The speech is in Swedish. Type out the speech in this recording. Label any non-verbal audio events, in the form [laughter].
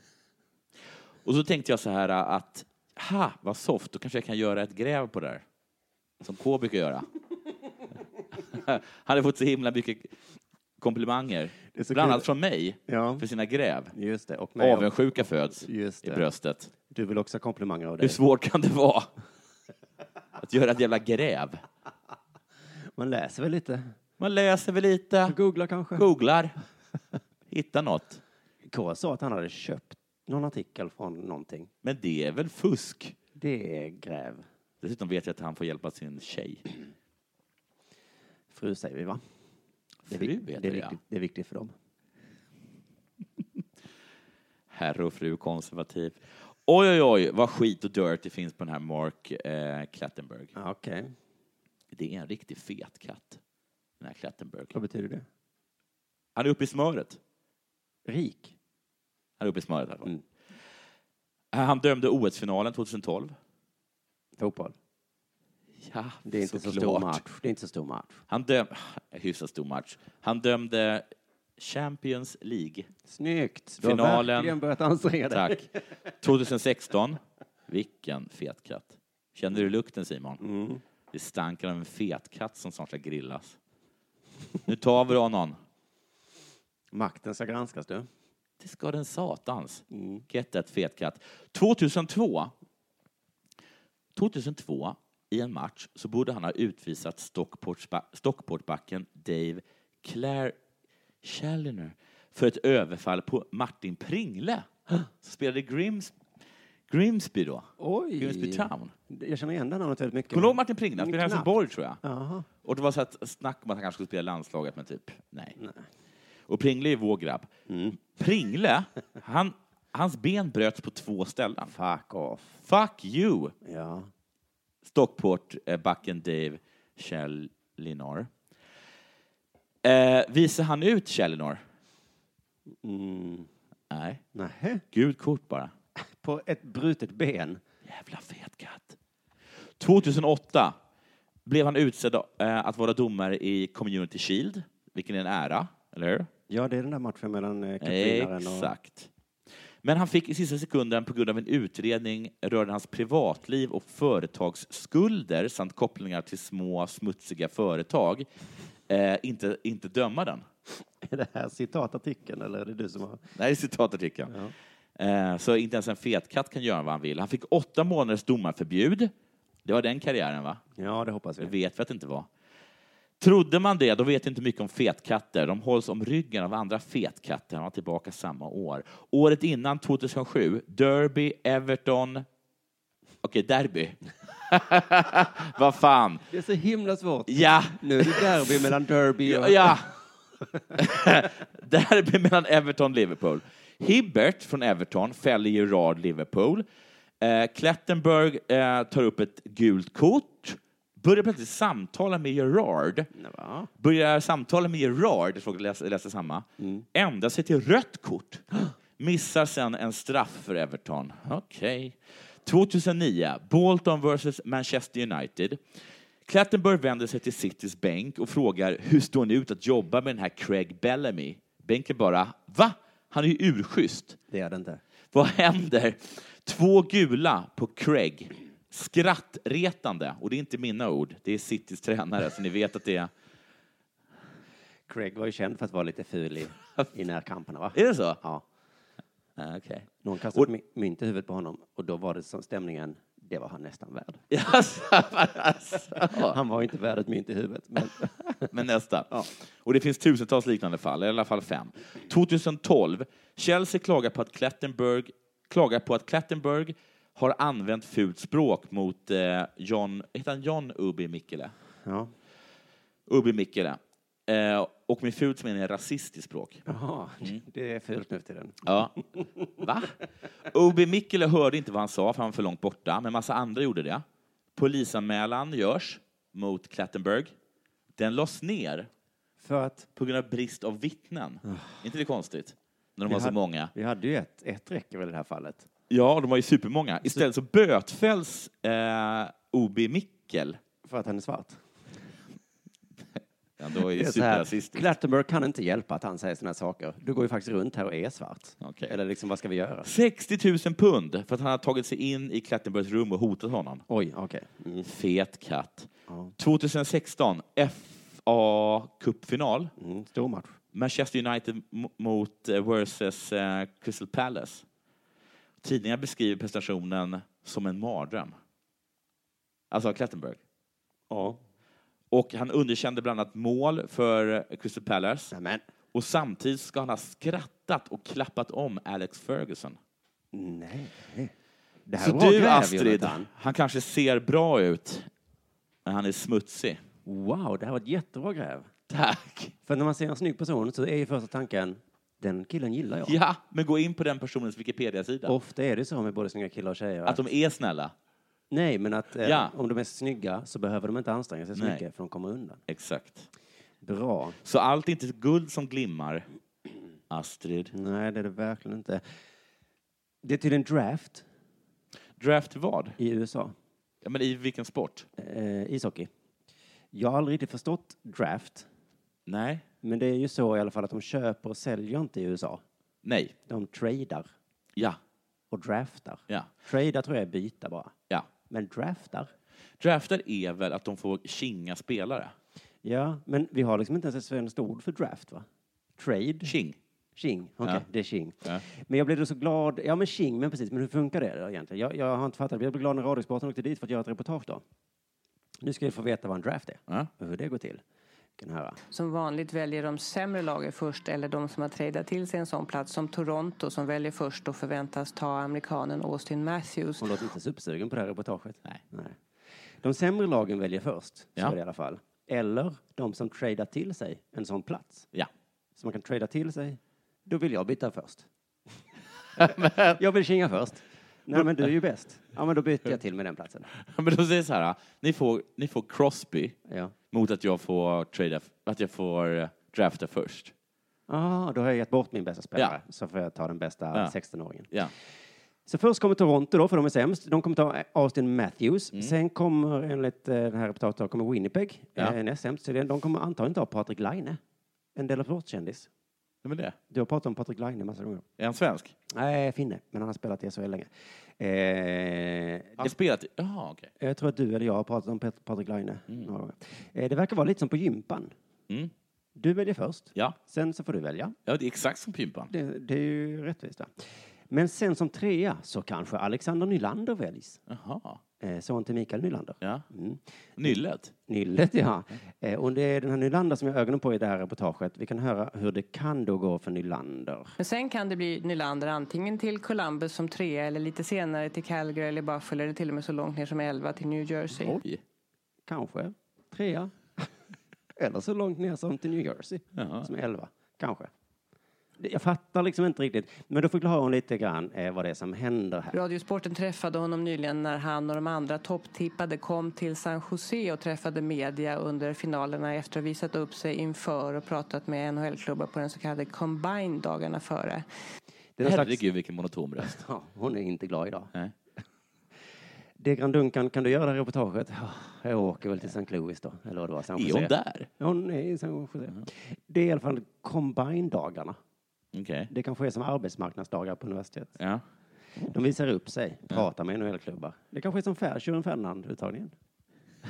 Och så tänkte jag så här äh, att, ha, vad soft, då kanske jag kan göra ett gräv på det här. Som K brukar göra. [laughs] Han hade fått så himla mycket komplimanger. Det är så Bland kul. annat från mig, Ja. för sina gräv. Just det, och mig. Avundsjuka föds Just i det. bröstet. Du vill också ha komplimanger av Hur dig. svårt kan det vara? Att göra ett jävla gräv. Man läser väl lite? Man läser väl lite, Googlar kanske? googlar, [laughs] hittar något. K sa att han hade köpt någon artikel från någonting. Men det är väl fusk? Det är gräv. Dessutom vet jag att han får hjälpa sin tjej. Fru säger vi, va? Det är, Fru vik- det heter är, det, ja. viktigt, det är viktigt för dem. Herr och fru konservativ. Oj, oj, oj, vad skit och dirt det finns på den här Mark eh, Klattenberg. Ja, Okej, Det är en riktig fet katt, den här Klattenberg. vad betyder det? Han är uppe i smöret. Rik. Han är uppe i smöret i alla fall. Mm. Han dömde OS-finalen 2012. Fotboll. Ja, Det är inte så, stor såklart. match. Det är inte så stor match. Han dömde... Hyfsat stor match. Han dömde Champions League. Snyggt! Du har Finalen. verkligen börjat anstränga dig. Tack. 2016. Vilken fet katt. Känner du lukten, Simon? Det är stanken av en fet katt som snart ska grillas. Nu tar vi honom. Makten ska granskas, du. Det ska den satans. Get that fet katt. 2002. 2002, i en match, så borde han ha utvisat Stockportsba- Stockportbacken Dave Claire Challoner för ett överfall på Martin Pringle, som spelade i Grims- Grimsby då. Oj! Grimsby Town. Jag känner igen det namnet väldigt mycket. Kommer du ihåg Martin Pringle? Han spelade i Knappt. Helsingborg, tror jag. Jaha. Och det var så att snack om att han kanske skulle spela i landslaget, men typ nej. Och Pringle är vår grabb. Mm. Pringle, han, hans ben bröts på två ställen. Fuck off. Fuck you, Ja. Stockport, eh, backen Dave Chellinor. Eh, visar han ut Chellinor? Mm. Nej. Nähä. Gult kort bara. På ett brutet ben. Jävla fet katt. 2008 blev han utsedd eh, att vara domare i Community Shield, vilken är en ära, eller hur? Ja, det är den där matchen mellan eh, cupvinnaren och... Exakt. Men han fick i sista sekunden på grund av en utredning rörande hans privatliv och företagsskulder samt kopplingar till små smutsiga företag eh, inte, inte döma den. [laughs] Är det här citatartikeln eller är det du som har... Det här är citatartikeln. Eh, så inte ens en fetkatt kan göra vad han vill. Han fick åtta månaders domarförbud. Det var den karriären, va? Ja, det hoppas Det vi. vet vi att det inte var. Trodde man det, då vet vi inte mycket om fetkatter. De hålls om ryggen av andra fetkatter. Han var tillbaka samma år. Året innan, 2007, Derby, Everton... Okej, Derby. [laughs] Vad fan. Det är så himla svårt. Ja, Nu är det derby mellan derby och... Ja. Derby [laughs] mellan Everton och Liverpool. Hibbert från Everton fäller Gerard Liverpool. Eh, Klettenberg eh, tar upp ett gult kort. Börjar plötsligt samtala med Gerard. Va? Börjar samtala med Gerard, jag frågade- läste, läste samma. Ändrar sig till rött kort. [gasps] Missar sen en straff för Everton. Okej. 2009, Bolton vs Manchester United. Clattenburg vänder sig till Citys bänk och frågar hur står ni ut att jobba med den här Craig Bellamy? Bänken bara, va? Han är ju urschysst. Det är det inte. Vad händer? Två gula på Craig. Skrattretande. Och det är inte mina ord, det är Citys tränare, så ni vet att det är... Craig var ju känd för att vara lite [laughs] ful i, i närkamperna, va? Är det så? Ja. Ah, Okej. Någon kastade och... mynt i huvudet på honom och då var det som stämningen, det var han nästan värd. [laughs] Jaså, alltså. [laughs] Han var inte värd ett mynt i huvudet, [laughs] men Men nästa. Och det finns tusentals liknande fall, i alla fall fem. 2012. Chelsea klagar på att Klettenberg, klagar på att Klettenberg har använt fult språk mot eh, John, heter han John Ubi Mikkele? ja. Ubi Mikkele. Eh, och med fult så menar jag rasistiskt språk. Jaha, Mm. det är fult nu till den. Ja. Va? Obi Mikkele hörde inte vad han sa, för han var för långt borta, men massa andra gjorde det. Polisanmälan görs mot Klattenberg. Den lades ner För att på grund av brist av vittnen. inte det konstigt? När de Vi var så hade- många. vi hade ju ett, ett räcker väl i det här fallet. Ja, de var ju supermånga. Istället så bötfälls eh, Obi Mikkel. För att han är svart. Ja, då är det Det är så här, superrasistiskt. Clattenburg kan inte hjälpa att han säger sådana här saker. Du går ju faktiskt runt här och är svart. Okej. Eller liksom, vad ska vi göra? 60 000 pund för att han har tagit sig in i Klattenbergs rum och hotat honom. Oj, okej. Mm. Fet katt. Ja. 2016, fa cupfinal Mm. Stor match. Manchester United m- mot eh, versus eh, Crystal Palace. Tidningar beskriver prestationen som en mardröm. Alltså Klettenberg. Ja. Och han underkände bland annat mål för eh, Crystal Palace. Nämen. Och samtidigt ska han ha skrattat och klappat om Alex Ferguson. Nej. Det här Så var du, gräv, Astrid, Jonathan. han kanske ser bra ut, men han är smutsig. Wow, det här var ett jättebra gräv. Tack! För när man ser en snygg person så är ju första tanken, den killen gillar jag. Ja, men gå in på den personens Wikipedia-sida. Ofta är det så med både snygga killar och tjejer. Att de är snälla. Nej, men att eh, Ja. om de är snygga så behöver de inte anstränga sig så Nej. mycket för de kommer undan. Exakt. Bra. Så allt är inte guld som glimmar, Astrid. Nej, det är det verkligen inte. Det är till en draft Draft vad? i USA. Ja, men I vilken sport? eh, ishockey. Jag har aldrig riktigt förstått draft, Nej. men det är ju så i alla fall att de köper och säljer inte i USA. Nej. De tradar Ja. och draftar. Ja. Tradar tror jag är byta bara, Ja. men draftar? Draftar är väl att de får kinga spelare? Ja, men vi har liksom inte ens ett svenskt ord för draft, va? Trade? King. Tjing, okej, Ja. det är tjing. Ja. Men jag blev då så glad, ja men tjing, men precis, men hur funkar det då egentligen? Jag, jag har inte fattat, jag blev glad när Radiosporten åkte dit för att göra ett reportage då. Nu ska vi få veta vad en draft är Ja. och hur det går till. Kan ni höra. Som vanligt väljer de sämre lagen först eller de som har tradat till sig en sån plats som Toronto som väljer först och förväntas ta amerikanen Austin Matthews. Hon låter inte supersugen på det här reportaget. Nej. De sämre lagen väljer först, Ja. så är det i alla fall. Eller de som tradar till sig en sån plats. Ja. [laughs] Så man kan trada till sig, då vill jag byta först. jag vill kinga först. Nej, men du är ju bäst. Ja, men då byter jag till med den platsen. Men de säger så här, ni får, ni får Crosby Ja. mot att jag får, trada, att jag får eh, drafta först. Ah, då har jag gett bort min bästa spelare, Ja. så får jag ta den bästa Ja. 16-åringen. Ja. Så först kommer Toronto då, för de är sämst. De kommer ta eh, Austin Matthews. Mm. Sen kommer, enligt eh, den här reportagen, kommer Winnipeg, Ja. eh, näst sämst. Så det- de kommer antagligen ta Patrik Laine, en del av vårt kändis. Nej, men det. Du har pratat om Patrik Laine massa gånger. Är han svensk? Nej, finne, men han har spelat i SHL länge. Eh, Han spelat i... Jaha, okej. Jag tror att du eller jag har pratat om Pet- Patrik Laine några gånger. Eh, Det verkar vara lite som på gympan. Mm. Du väljer först, Ja. sen så får du välja. ja, det är exakt som Pimpan. Det, det är ju rättvist. va? Men sen som trea så kanske Alexander Nylander väljs. Jaha. Eh, Son till Mikael Nylander. Ja. Mm. Mm. Nyllet. Nyllet, ja. Eh, Och det är den här Nylander som jag har ögonen på i det här reportaget. Vi kan höra hur det kan då gå för Nylander. Men sen kan det bli Nylander antingen till Columbus som trea eller lite senare till Calgary eller Buffalo eller till och med så långt ner som elva till New Jersey. Oj. Kanske trea. [laughs] Eller så långt ner som till New Jersey, Jaha. som är elva. Kanske. Det- Jag fattar liksom inte riktigt. Men då förklarar hon lite grann eh, vad det är som händer här. Radiosporten träffade honom nyligen när han och de andra topptippade kom till San Jose och träffade media under finalerna efter att ha visat upp sig inför och pratat med NHL-klubbar på den så kallade Combine dagarna före. Det är någon slags... Herregud, vilken monotom röst. ja, hon är inte glad idag. Nej. Det Duncan, kan du göra det här reportaget? Ja, Jag åker väl till St. Louis då, eller vad det var. San Är Jose. hon där? Mm. Ja, Hon är i San Jose. Det är i alla fall Combine-dagarna. Okej. Det kanske är som arbetsmarknadsdagar på universitetet. [laughs] Ja. De visar upp sig, pratar med NHL-klubbar. Det kanske är som Fär- Tjuren Ferdinand-uttagningen.